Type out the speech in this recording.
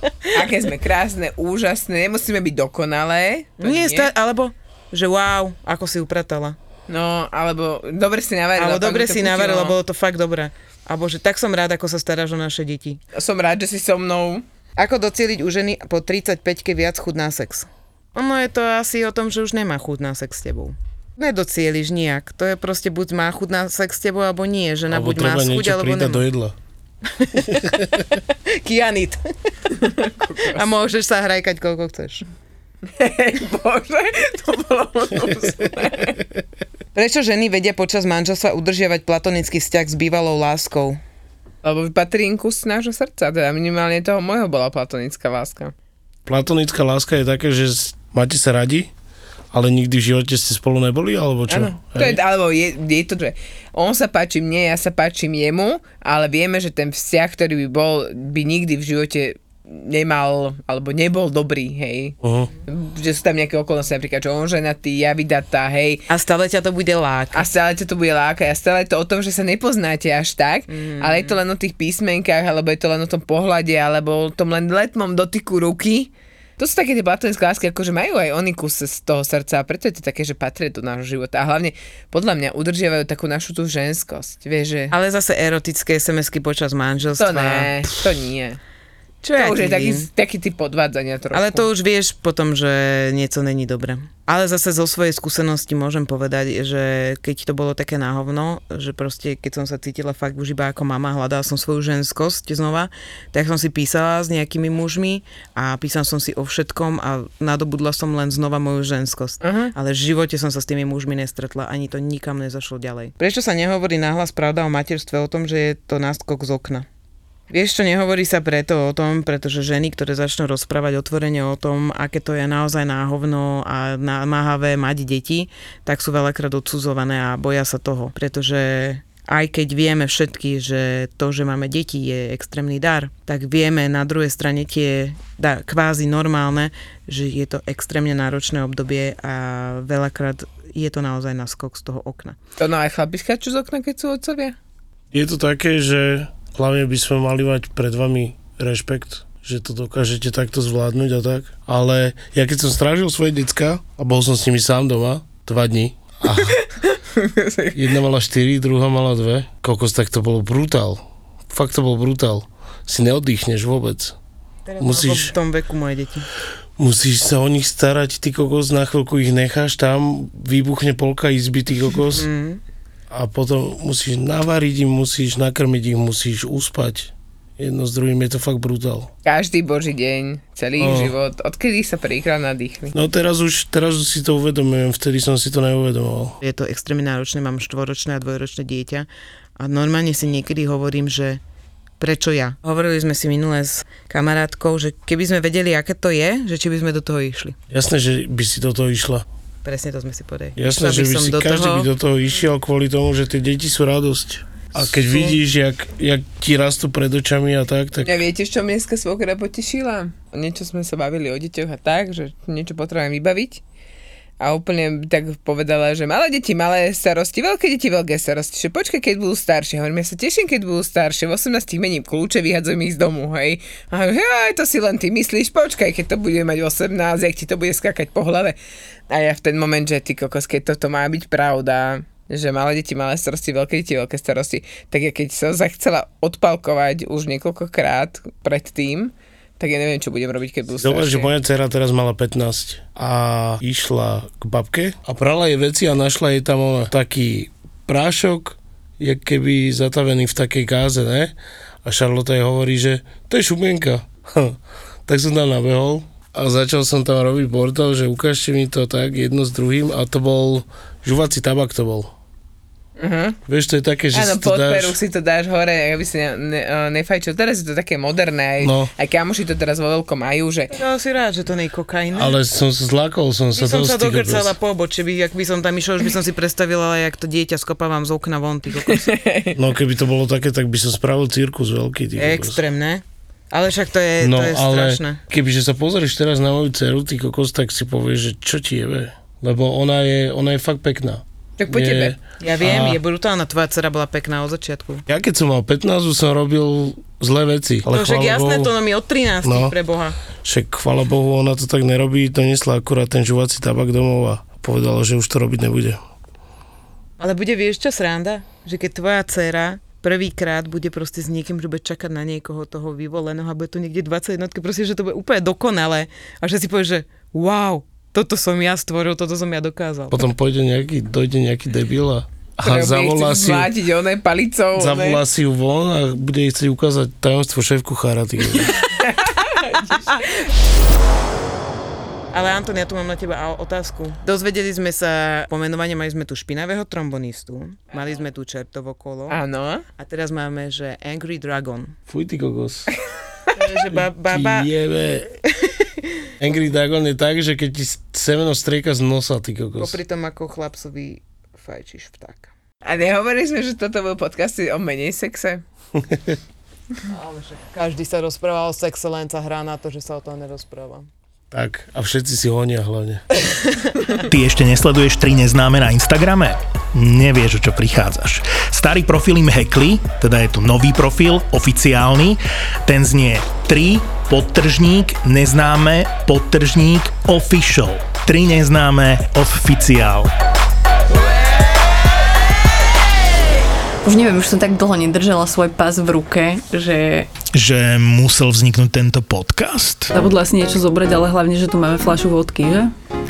aké sme krásne, úžasné, nemusíme byť dokonalé. To Nie, sta- alebo že wow, ako si upratala. No, alebo dobre si Ale navarila. fakt dobre mi to si chutilo. navarila, bolo to fakt dobré. A bože, tak som rád, ako sa staráš o naše deti. Som rád, že si so mnou. Ako docieliť u ženy po 35-ke viac chud na sex? Ono No je to asi o tom, že už nemá chud na sex s tebou. Nedocieliš nijak. To je proste buď má chud na sex s tebou, alebo nie. Žena Alebo buď má treba chuť, niečo alebo pridať nemá. do jedla. Kianit. A môžeš sa hrajkať, koľko chceš. Hej, bože, to bolo hnusné. Prečo ženy vedia počas manželstva udržiavať platonický vzťah s bývalou láskou? Lebo patrinku z nášho srdca, teda minimálne toho môjho bola platonická láska. Platonická láska je také, že s- máte sa radi, ale nikdy v živote ste spolu neboli, alebo čo? Áno. To je, alebo je, je to, že on sa páči mne, ja sa páčim jemu, ale vieme, že ten vzťah, ktorý by bol, by nikdy v živote nemal, alebo nebol dobrý, hej. Uh-huh. Že sú tam nejaké okolnosti, napríklad, že on ženatý, ja vydatá, hej. A stále ťa to bude lákať. A stále ťa to bude lákať a stále je to o tom, že sa nepoznáte až tak, Mhm. mm. ale je to len o tých písmenkách, alebo je to len o tom pohľade, alebo o tom len letmom dotyku ruky. To sú také tie platonické lásky, akože majú aj oni kus z toho srdca a preto je to také, že patria do nášho života. A hlavne, podľa mňa, udržiavajú takú našu tú ženskosť. Vieš, že Ale zase erotické SMS-ky počas to manželstva. ne, to nie. Čo ja to už ti je taký, vím. taký typ podvádzania trošku. Ale to už vieš potom, že niečo není dobré. Ale zase zo svojej skúsenosti môžem povedať, že keď to bolo také náhovno, že proste keď som sa cítila fakt už iba ako mama, hľadala som svoju ženskosť znova, tak som si písala s nejakými mužmi a písala som si o všetkom a nadobudla som len znova moju ženskosť. Aha. Ale v živote som sa s tými mužmi nestretla, ani to nikam nezašlo ďalej. Prečo sa nehovorí nahlas pravda o materstve o tom, že je to náskok z okna? Vieš čo, nehovorí sa preto o tom, pretože ženy, ktoré začnú rozprávať otvorene o tom, aké to je naozaj náhovno a námahavé mať deti, tak sú veľakrát odsudzované a boja sa toho, pretože aj keď vieme všetky, že to, že máme deti je extrémny dar, tak vieme na druhej strane tie da, kvázi normálne, že je to extrémne náročné obdobie a veľakrát je to naozaj naskok z toho okna. To no aj chlapi skáču z okna, keď sú otcovia? Je to také, že hlavne by sme mali mať pred vami rešpekt, že to dokážete takto zvládnuť a tak. Ale ja keď som strážil svoje decka a bol som s nimi sám doma, dva dní, a jedna mala štyri, druhá mala dve. Kokos, tak to bolo brutál. Fakt to bol brutál. Si neoddychneš vôbec. Musíš- V tom veku moje deti. Musíš sa o nich starať, ty kokos, na chvíľku ich necháš tam, vybuchne polka izby, ty kokos. Mm. a potom musíš navariť im, musíš nakrmiť ich, musíš uspať. Jedno s druhým je to fakt brutál. Každý boží deň, celý ich Oh. život, odkedy sa prvýkrát nadýchli. No teraz už, teraz už si to uvedomujem, vtedy som si to neuvedomoval. Je to extrémne náročné, mám štvoročné a dvojročné dieťa a normálne si niekedy hovorím, že prečo ja? Hovorili sme si minule s kamarátkou, že keby sme vedeli, aké to je, že či by sme do toho išli. Jasné, že by si do toho išla. Presne to sme si povedali. Išla Jasné, že by by som si, do každý toho. by do toho išiel kvôli tomu, že tie deti sú radosť. A keď Sú. vidíš, jak, jak ti rastú pred očami a tak, tak Ja viete, čo mne dneska svokra potešila? Niečo sme sa bavili o deťoch a tak, že niečo potrebujem vybaviť. A úplne tak povedala, že malé deti, malé starosti, veľké deti, veľké starosti. Že počkaj, keď budú staršie. Hovorím, ja sa teším, keď budú staršie. V 18 mením kľúče, vyhadzujem ich z domu, hej. A hovorím, hej, to si len ty myslíš, počkaj, keď to bude mať 18, jak ti to bude skákať po hlave. A ja v ten moment, že ty kokos, keď toto má byť pravda, že malé deti, malé starosti, veľké deti, veľké starosti. Tak ja keď som sa chcela odpalkovať už niekoľkokrát predtým, tak ja neviem, čo budem robiť, keď budú Dobre, že staršie. moja dcera teraz mala 15 a išla k babke a prala jej veci a našla jej tam ona taký prášok, je keby zatavený v takej gáze, ne? A Charlotte jej hovorí, že to je šumienka. Hm. tak som tam nabehol a začal som tam robiť bordel, že ukážte mi to tak jedno s druhým a to bol žuvací tabak to bol. Mhm. Vieš, to je také, že Áno, si to pod dáš... peru si to dáš hore, aby si ne, ne, eh, nefajčil. Teraz je to také moderné, aj, No. aj kamoši to teraz vo veľkom majú, že Ja si rád, že to nie je kokain. Ale som sa zlákol, som by sa som dosť, sa ty kokos. dokrcala po obočí, by, ak by som tam išla, už by som si predstavila, jak to dieťa skopávam z okna von, ty kokos. No keby to bolo také, tak by som spravil cirkus veľký. Ty kokos. Extrémne. Ale však to je, No to je ale strašné. kebyže sa pozrieš teraz na moju dceru, ty kokos, tak si povieš, že čo ti jebe. Lebo ona je, ona je fakt pekná. tak po Je- tebe. Ja viem, A- je brutálna. Tvoja dcera bola pekná od začiatku. Ja keď som mal 15, som robil zlé veci. Ale no však chvála jasné, Bohu, to nám je od 13, No. pre Boha. Však chvala Bohu, ona to tak nerobí, donesla akurát ten žuvací tabak domov a povedala, že už to robiť nebude. Ale bude, vieš čo, sranda? Že keď tvoja dcera prvýkrát bude proste s niekým, že bude čakať na niekoho toho vyvoleného a bude tu niekde 21, proste, že to bude úplne dokonalé a že si povieš, že wow, toto som ja stvoril, toto som ja dokázal. Potom pôjde nejaký, dojde nejaký debil a, a ktorého bude zavolá chcieť si, ju, zmlátiť oné palicou. oné. zavolá si ju von a bude jej chcieť ukázať tajomstvo šéf kuchára. Ty kokos. Ale Anton, ja tu mám na teba a- otázku. Dozvedeli sme sa pomenovanie, mali sme tu špinavého trombonistu, mali sme tu čertovokolo Áno. a teraz máme, že Angry Dragon. Fuj, ty kokos. To je, že ba- baba, Jebe. Angry Dragon je tak, že keď ti semeno strieka z nosa, ty kokos. popri tom ako chlapcovi fajčíš vtáka. A nehovorili sme, že toto bol podcast o menej sexe? Každý sa rozpráva o sexe, len sa hrá na to, že sa o tom nerozpráva. Tak, a všetci si honia hlavne. Ty ešte nesleduješ tri neznáme na Instagrame? Nevieš, o čo prichádzaš. Starý profil im hackli, teda je tu nový profil, oficiálny. Ten znie 3 podtržník neznáme podtržník official. 3 neznáme oficiál. Už neviem, už som tak dlho nedržala svoj pás v ruke, že Že musel vzniknúť tento podcast? Zabudla si niečo zobrať, ale hlavne, že tu máme fľašu vodky, že?